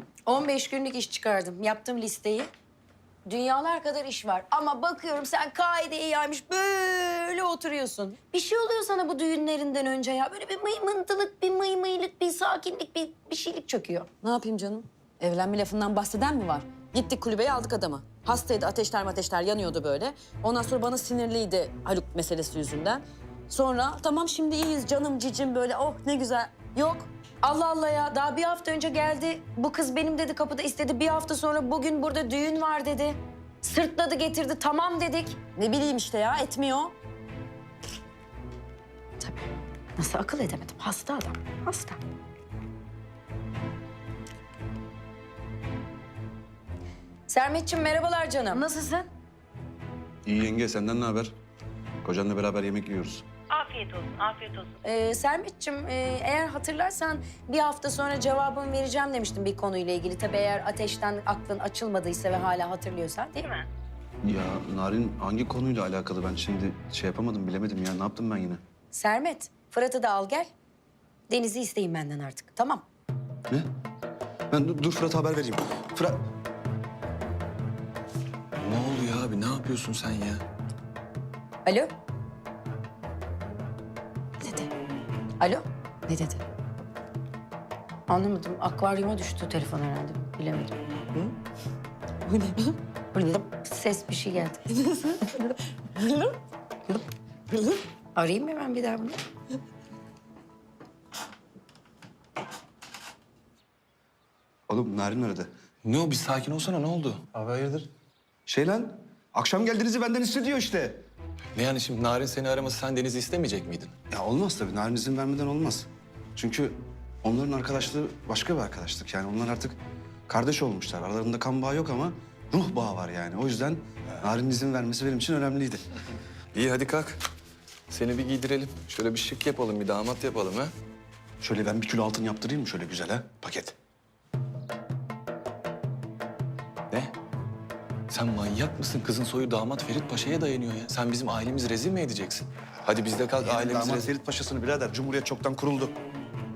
15 günlük iş çıkardım. Yaptım listeyi. Dünyalar kadar iş var. Ama bakıyorum sen kaideyi yaymış böyle oturuyorsun. Bir şey oluyor sana bu düğünlerinden önce ya. Böyle bir mıymıntılık, bir mıymıylık, bir sakinlik, bir, bir şeylik çöküyor. Ne yapayım canım? Evlenme lafından bahseden mi var? Gittik kulübeye aldık adamı. Hastaydı, ateşler ateşler yanıyordu böyle. Ondan sonra bana sinirliydi Haluk meselesi yüzünden. Sonra tamam şimdi iyiyiz canım cicim böyle oh ne güzel. Yok Allah Allah ya daha bir hafta önce geldi. Bu kız benim dedi kapıda istedi. Bir hafta sonra bugün burada düğün var dedi. Sırtladı getirdi tamam dedik. ne bileyim işte ya etmiyor. Tabii. Nasıl akıl edemedim? Hasta adam. Hasta. Sermetciğim merhabalar canım. Nasılsın? İyi yenge senden ne haber? Kocanla beraber yemek yiyoruz. Afiyet olsun, afiyet olsun. Ee, Sermetciğim e, eğer hatırlarsan bir hafta sonra cevabımı vereceğim demiştim bir konuyla ilgili. Tabii eğer ateşten aklın açılmadıysa ve hala hatırlıyorsan değil mi? Ya Narin hangi konuyla alakalı ben şimdi şey yapamadım bilemedim ya ne yaptım ben yine? Sermet, Fırat'ı da al gel. Deniz'i isteyin benden artık. Tamam. Ne? Ben dur, dur Fırat'a haber vereyim. Fırat... Ne oluyor abi? Ne yapıyorsun sen ya? Alo? Alo? Ne dedi? Anlamadım. Akvaryuma düştü telefon herhalde. Bilemedim. Bu ne? Bırlıp ses bir şey geldi. Arayayım mı ben bir daha bunu? Oğlum Narin aradı. Ne o? Bir sakin olsana. Ne oldu? Abi hayırdır? Şey lan akşam geldiğinizi benden istediyor işte. Ne yani şimdi Narin seni araması sen Deniz'i istemeyecek miydin? Ya olmaz tabii Narin izin vermeden olmaz. Çünkü onların arkadaşlığı başka bir arkadaşlık. Yani onlar artık kardeş olmuşlar. Aralarında kan bağı yok ama ruh bağı var yani. O yüzden Narin izin vermesi benim için önemliydi. İyi hadi kalk. Seni bir giydirelim. Şöyle bir şık yapalım, bir damat yapalım ha. Şöyle ben bir kilo altın yaptırayım mı şöyle güzel ha? Paket. Ne? Sen manyak mısın? Kızın soyu damat Ferit Paşa'ya dayanıyor ya. Sen bizim ailemizi rezil mi edeceksin? Hadi biz de kalk ailemizi Damat rezil... Ferit Paşa'sını birader Cumhuriyet çoktan kuruldu.